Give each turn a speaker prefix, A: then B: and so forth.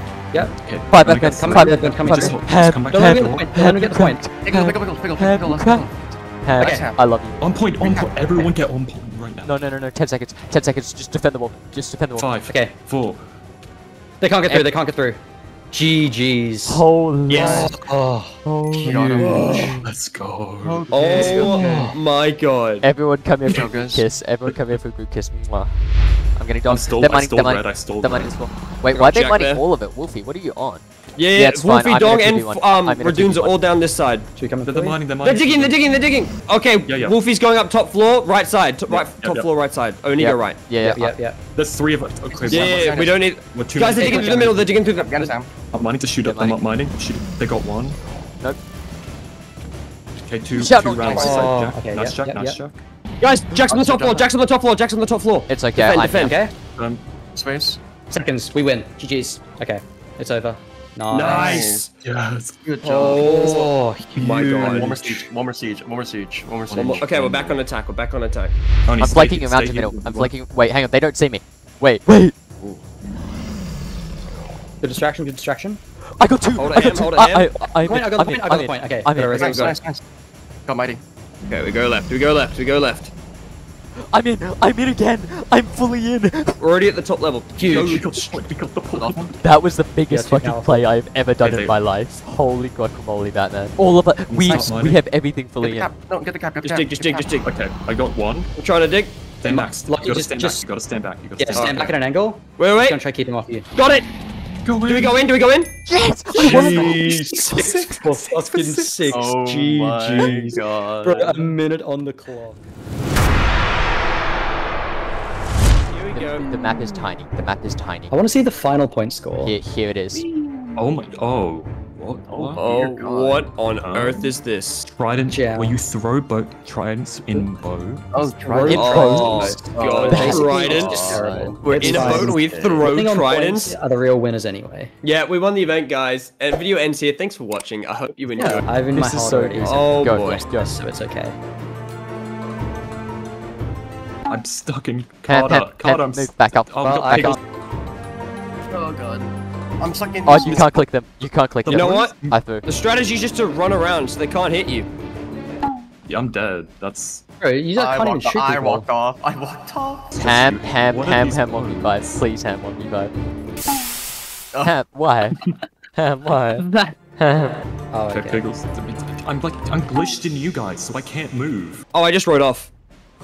A: Yeah.
B: Okay.
C: Five back,
B: come back,
A: come back, come back.
D: come back Come back.
C: Ham,
D: okay.
C: I love you.
B: On point, on point. Everyone get on point right now.
C: No, no, no, no. Ten seconds. Ten seconds. Just defend the wall. Just defend the wall.
B: Five.
A: Okay.
B: Four.
A: They can't get through. They can't get through. GG's.
C: Holy.
E: Yes.
A: Oh,
D: oh huge.
B: Let's go. Okay.
E: Oh my god.
C: Everyone come here for a group kiss. Everyone come here for a group kiss. Mwah. I'm getting done.
B: I stole,
C: The
B: money.
C: I
B: stole
C: the money.
B: red. I stole
C: they're
B: red.
C: Well. Wait, why'd they mining
E: there.
C: all of it? Wolfie, what are you on?
E: Yeah,
C: yeah,
E: yeah Wolfie, Dog, and um, Radoons are all down this side.
B: They're, mining, they're, mining.
E: they're digging, they're digging, they're digging. Okay,
B: yeah, yeah.
E: Wolfie's going up top floor, right side. Top, right, top floor, right side. Only go right.
C: Yeah, yeah,
A: yeah.
B: There's three of us. Okay,
E: yeah, yeah, we don't need...
B: We're two
E: Guys, they're digging through the middle, they're digging through the...
B: I'm mining to shoot up, I'm not mining. They got one.
C: Nope.
B: Okay, two, rounds.
A: Oh, okay,
B: nice Jack, nice Jack.
E: Guys, Jack's on the top floor, Jack's on the top floor, Jack's on the top floor.
C: It's okay,
E: defend, defend.
A: Okay.
B: Um,
D: space.
A: Seconds, we win. GG's. Okay, it's over. Nice.
E: nice.
B: Yes.
D: Good job.
A: Oh, huge.
E: my god.
D: One more siege. One more siege. One more siege. One more siege.
E: Okay, we're back on attack. We're back on attack.
B: Tony,
C: I'm flanking him
B: out
C: the middle. I'm flanking. Wait, hang on. They don't see me. Wait, wait.
A: The distraction. Good distraction.
C: I got two.
E: Hold
C: I got. Two.
E: Hold
C: I. I, I,
A: point, I got the point. I got the point. Okay.
C: I'm in.
D: Nice, nice, nice. Mighty.
E: Okay, we go left. We go left. We go left.
C: I'm in. I'm in again. I'm fully in.
E: We're already at the top level. Huge.
C: that was the biggest fucking play I've ever done in my life. Holy guacamole, that man. All of us. We, we have everything fully in.
D: Cap. No, get the cap. Get the
E: just dig, just dig, just dig.
B: Okay, I got one.
E: We're trying to dig.
B: Stand back. You, gotta
A: just,
B: stand back. You gotta stand back.
A: Yeah,
B: stand,
A: stand
B: back.
A: at an angle.
E: Wait, wait.
A: Just gonna try to keep him off you.
E: Got it.
B: Go.
E: Do we go in? Do we go in?
C: Yes!
A: Jeez. Six, six, well, fucking six.
D: six. Oh GG.
A: Bro, a minute on the clock.
C: the,
E: go.
C: The map is tiny. The map is tiny.
A: I want to see the final point score.
C: Here, here it is.
B: Oh my. Oh. What?
E: Oh,
D: oh
E: what on
B: um,
E: earth is this?
B: Trident.
A: Yeah.
B: Where you throw oh, bow tridents in bow.
D: Oh,
A: trident.
E: Oh,
A: oh
E: god.
A: Oh,
E: trident.
A: Oh,
E: We're
A: it's
E: in a boat. We throw tridents.
A: Are the real winners anyway?
E: Yeah, we won the event, guys. And video ends here. Thanks for watching. I hope you enjoyed.
A: Yeah, I've in
C: this my
A: heart
C: so
A: already.
E: Oh
C: go,
E: boy.
C: Go,
A: so it's okay.
B: I'm stuck in Carter.
C: Pen,
B: Carter,
C: Carter,
B: I'm
C: move back up.
B: Oh,
A: well, I can't.
D: Oh god. I'm stuck in.
C: Oh, you can't click them. You can't click
B: you
C: them.
E: You know what?
C: I threw.
E: The strategy is just to run around so they can't hit you.
B: Yeah, I'm dead. That's.
A: Bro, you just
D: I
A: can't even shoot
D: I
A: people.
D: walked off. I walked off.
C: Ham, ham,
B: what
C: ham, ham, one
B: v
C: five. Please, ham, one v five.
D: Oh.
C: Ham, why? ham, why? That. Ham.
A: Oh,
B: okay. Pickles. I'm like, I'm glitched in you guys, so I can't move.
E: Oh, I just rode off.